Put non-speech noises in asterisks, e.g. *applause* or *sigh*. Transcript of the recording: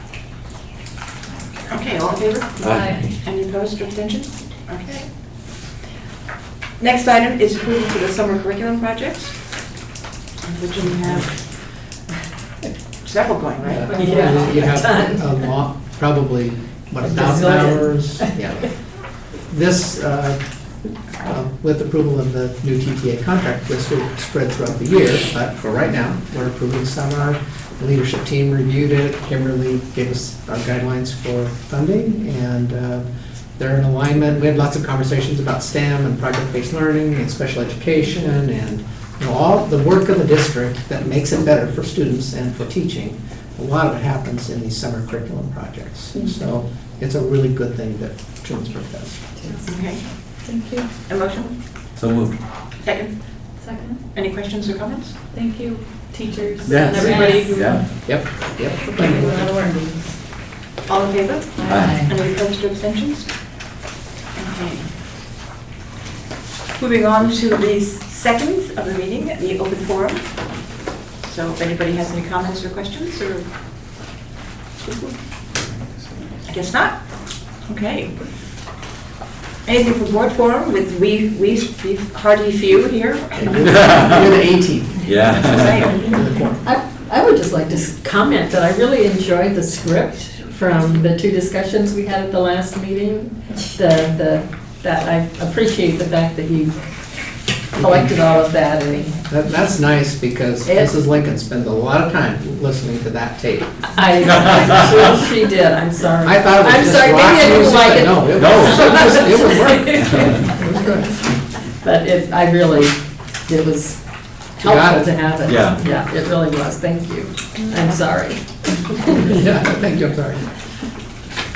Okay, all in favor? Aye. Any opposed or abstentions? Okay. Next item is approval for the summer curriculum projects, which we have several going, right? Yeah. You have a lot, probably, what, a thousand Gazillion. hours? Yeah. This, uh, uh, with approval of the new TTA contract, this will spread throughout the year, but for right now, we're approving summer. The leadership team reviewed it, Kimberly gave us our guidelines for funding, and uh, they're in alignment. We had lots of conversations about STEM and project-based learning and special education and, you know, all the work of the district that makes it better for students and for teaching. A lot of it happens in these summer curriculum projects. So it's a really good thing that Trumansburg does. Okay, Thank you. a motion, So moved. second, Second, any questions or comments? thank you, teachers and Yes. everybody who. Yeah. Yep, for putting in a lot yep. of work. All in favor? Aye. Any opposed or abstentions? Okay. Moving on to the second of the meeting, the open forum. So if anybody has any comments or questions, or... I guess not. Okay. Anything from board forum with we, we we hardy few here? You're the A team. Yeah. You're the core. I I would just like to s- comment that I really enjoyed the script from the two discussions we had at the last meeting. The, the, that I appreciate the fact that you collected all of that and That, that's nice because It- Mrs. Lincoln spends a lot of time listening to that tape. I, *laughs* I'm sure she did, I'm sorry. I thought it I'm was just sorry, maybe I rock didn't music, like but it. no, it was, it was work. *laughs* It was good. But it, I really, it was You got helpful it. to have it. Yeah. Yeah, it really was, thank you. I'm sorry. *laughs* Yeah, thank you, I'm sorry.